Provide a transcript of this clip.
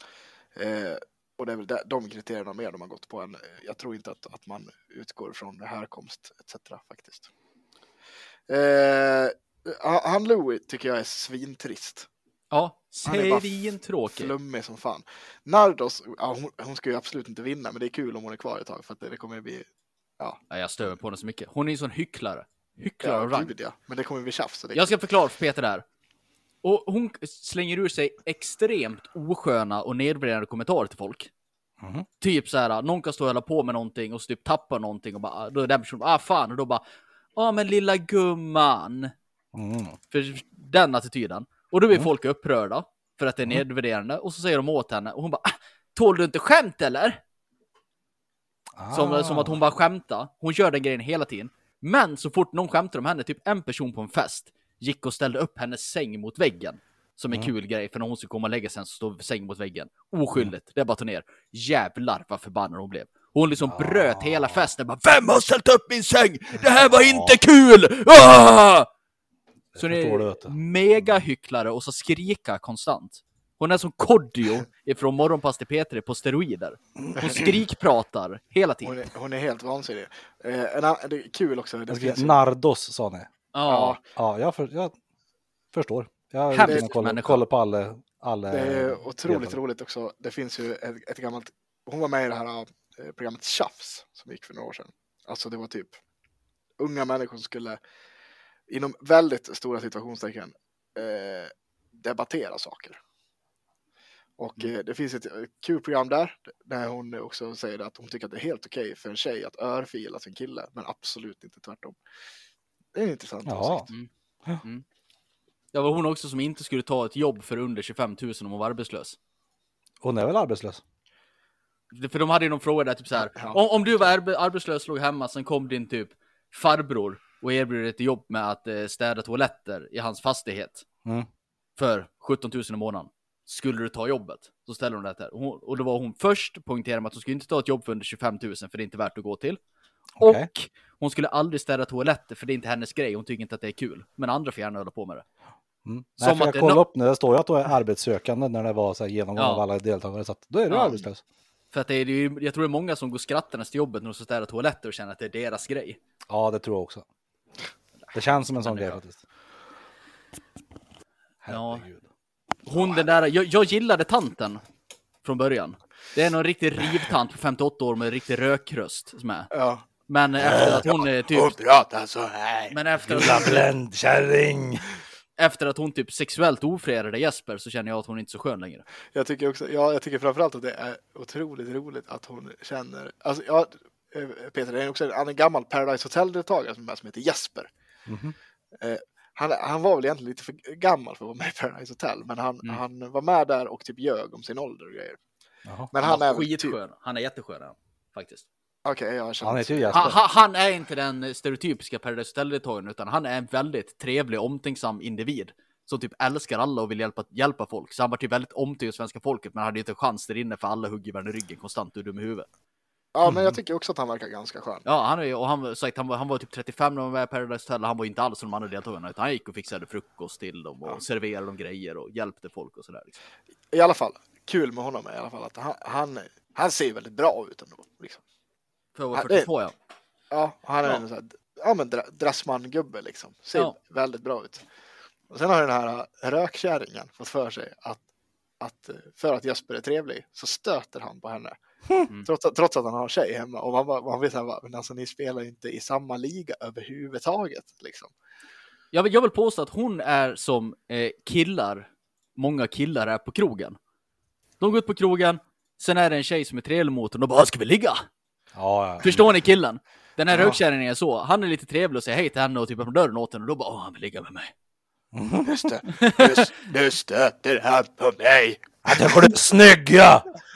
Eh, och det är väl där- de kriterierna mer de har gått på än, eh, jag tror inte att, att man utgår från härkomst etc. faktiskt. Eh, han Louis tycker jag är svintrist. Ja, svintråkig. Flummig som fan. Nardos, ja, hon, hon ska ju absolut inte vinna, men det är kul om hon är kvar ett tag för att det, det kommer bli, Ja, jag stör mig på henne så mycket. Hon är en sån hycklare. Hycklare ja, rang. ja. men det kommer bli tjafs. Jag ska förklara för Peter där. Och hon slänger ur sig extremt osköna och nedvärderande kommentarer till folk. Mhm. Typ så här, någon kan stå och hålla på med någonting och så typ tappar någonting och bara, då är den personen, ah fan, och då bara, ja men lilla gumman. Mm. För den attityden. Och då blir folk upprörda för att det är nedvärderande och så säger de åt henne och hon bara, ah, tål du inte skämt eller? Som, Ah. som att hon bara skämtar. Hon gör den grejen hela tiden. Men så fort någon skämtar om henne, typ en person på en fest, gick och ställde upp hennes säng mot väggen. Som en kul grej, för när hon skulle komma och lägga sig så stod sängen mot väggen. Oskyldigt, det är bara att ta ner. Jävlar vad förbannad hon blev. Hon liksom bröt hela festen, bara Vem har ställt upp min säng? Det här var inte kul! Ah! Så vet är mega hycklare och så skrika konstant. Hon är som Kodjo ifrån Morgonpass till P3 på steroider. Hon skrikpratar hela hon, tiden. är, hon är helt vansinnig. Eh, det är kul också. Det ju- Nardos sa ni. Ja, Ja, jag, för, jag förstår. Jag har Hemskt inte koll, människa. koll på alla. alla Det är otroligt deltagare. roligt också. Det finns ju ett, ett gammalt, hon var med i det här programmet Tjafs som gick för några år sedan. Alltså det var typ unga människor som skulle inom väldigt stora situationstecken eh, debattera saker. Och Mm. eh, det finns ett eh, kul program där, där hon också säger att hon tycker att det är helt okej för en tjej att örfila sin kille, men absolut inte tvärtom. Det är en intressant Ja. åsikt. det var hon också som inte skulle ta ett jobb för under 25 000 om hon var arbetslös. Hon är väl arbetslös? För de hade ju någon fråga där typ så här. Ja. Om, om du var arbe arbetslös, låg hemma, sen kom din typ farbror och erbjöd ett jobb med att eh, städa toaletter i hans fastighet. Mm. För 17 000 i månaden. Skulle du ta jobbet? Så ställer hon det här. Hon, och då var hon först poängterade med att hon skulle inte ta ett jobb för under 25 000 för det är inte värt att gå till. Okej. Och hon skulle aldrig städa toaletter för det är inte hennes grej. Hon tycker inte att det är kul. Men andra får gärna hålla på med det. Mm. Som Nej, för jag kollade nå- upp nu, det står ju att du är arbetssökande när det var så här genomgång Ja. av alla deltagare. Så att då är du Ja. arbetslös. För att det är, det är ju- jag tror det är många som går skrattandes till jobbet när de ska städa toaletter och känner att det är deras grej. Ja, det tror jag också. Det känns som en sån grej faktiskt. Ja. Herregud. Hon den där, jag, jag gillade tanten från början. Det är någon riktig rivtant på 58 år med riktig rökröst som är. Ja. Men efter att hon är typ, Och prata så här. men efter Lilla att, bländkärring! Efter att hon typ sexuellt ofredade Jesper så känner jag att hon inte är så skön längre. Jag tycker också, ja, jag tycker framförallt att det är otroligt roligt att hon känner, alltså ja, eh, Peter, det är också en, gammal Paradise Hotel-deltagare som är med som heter Jesper. Mhm. Eh, han, han var väl egentligen lite för gammal för att vara med i Paradise Hotel, men han, Mm. han var med där och typ ljög om sin ålder och grejer. Jaha. Men Han, han, är typ, skitskön. Han är jätteskön faktiskt. Okej, jag Han känner heter ju Han, Jesper. han, han är inte den stereotypiska Paradise Hotel-deltagaren utan han är en väldigt trevlig, omtänksam individ. Som typ älskar alla och vill hjälpa, hjälpa folk. Så han var typ väldigt omtyckt av svenska folket men hade ju inte en chans där inne för alla hugger varandra i ryggen konstant och är dum i huvudet. Ja, men jag tycker också att han verkar ganska skön. Ja, han är och han var sagt, han var, han var typ 35 när han var med i Paradise Hotel, han var inte alls som de andra deltagarna, utan han gick och fixade frukost till dem och serverade dem grejer och hjälpte folk och sådär. Liksom. I alla fall, kul med honom är i alla fall att han, han, han ser väldigt bra ut ändå. Liksom. För att vara Ja, det- 42 ja. Ja, han är Ja. en så här, ja, men dra- Dressman-gubbe liksom. Ser Ja. väldigt bra ut. Och sen har den här rökkärringen fått för sig att, att eh, för att Jesper är trevlig så stöter han på henne. Mm. Trots, att, trots att han har tjej hemma. Och man, bara- man vet bara, men alltså ni spelar inte i samma liga överhuvudtaget. Liksom. Jag vill, jag vill påstå att hon är som eh, killar, många killar är på krogen. De går ut på krogen, sen är det en tjej som är trevlig mot och bara ska vi ligga? Ja. Förstår ni killen? Den här Ja. rökkärringen är så, han är lite trevlig och säger hej till henne och typ öppnar dörren åt henne och då bara åh han vill ligga med mig. Just det. Nu, nu stöter han på mig. Du är snygg ja!